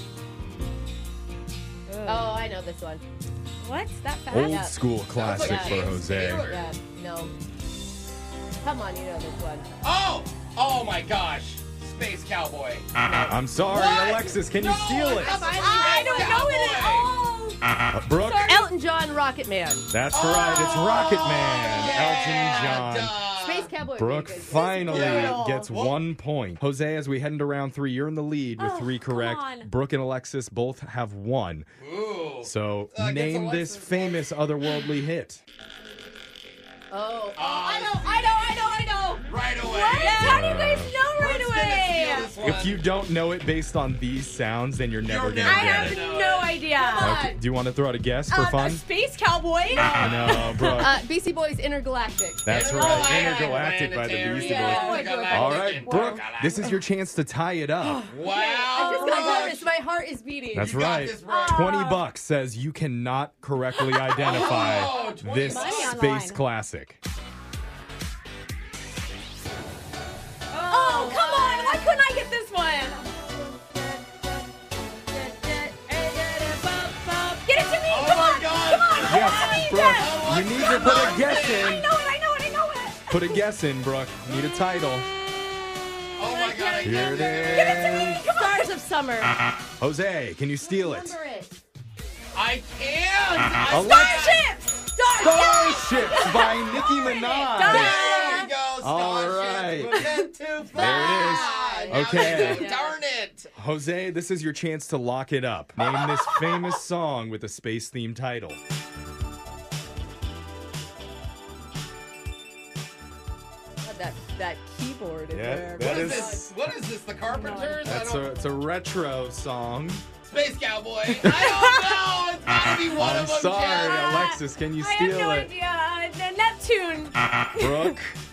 Oh, I know this one. What's that fast? Old school Sounds like classic for James Jose. Taylor. Yeah, no. Come on, you know this one. Oh! Oh my gosh! Space cowboy. I'm sorry, What? Alexis, can you No, steal it? that's- I don't know it at all. Brooke. Elton John, Rocket Man, That's right. It's Rocket Oh, Man. Yeah, Elton John. duh. Space Cowboy. Brooke Bacon. finally brutal. gets Whoa. one point. Jose, as we head into round three, you're in the lead with Oh, three come correct. on. Brooke and Alexis both have one. Ooh. So Uh, I guess name this Alexis- famous otherworldly hit. Oh, I know, I know, I know, I know. Right away. What? How do you guys know right Brooke's gonna steal away? this If one. you don't know it based on these sounds, then you're never You're gonna I get never have it. it. no idea. Come Do you want to throw out a guess for Um, fun? A space cowboy. no, Brooke. uh, BC Boys, Intergalactic. That's Oh, right. yeah. Intergalactic by the Planetary. Beastie Yeah. Boys. Oh, my God. All right, Galactic. Brooke, this is your chance to tie it up. Wow. I just Brooke. got nervous. Oh My heart is beating. That's You got right. this, Brooke. 20 bucks says you cannot correctly identify Oh, Oh, 20 this bucks. space Money online. classic. Oh, come on. Why couldn't I get this one? Get it to me. Oh come my on. God. Come on. Come Yes, on. Yes. Brooke, you need to put a guess I in. know it. I know it. I know it. Put a guess in, Brooke. Need a title. Oh my god. I Here it can't- is. Stars of Summer. Jose, can you steal it? Remember it. I can't. I- Alexa- Starships. Stars. Starships by Nicki Minaj. There we go. All Starships right. were meant to fly. is. Now we Okay. do. Darn it. Jose, this is your chance to lock it up. Name this famous song with a space themed title. God, that that keyboard in Yeah, there. that What is is- this? What is this? The Carpenters? I That's a, don't. it's a retro song. Space Cowboy. I don't know. It's gotta be one I'm of them. sorry, Jen. Alexis. Can you I have steal no it? idea. The Neptune. Brooke,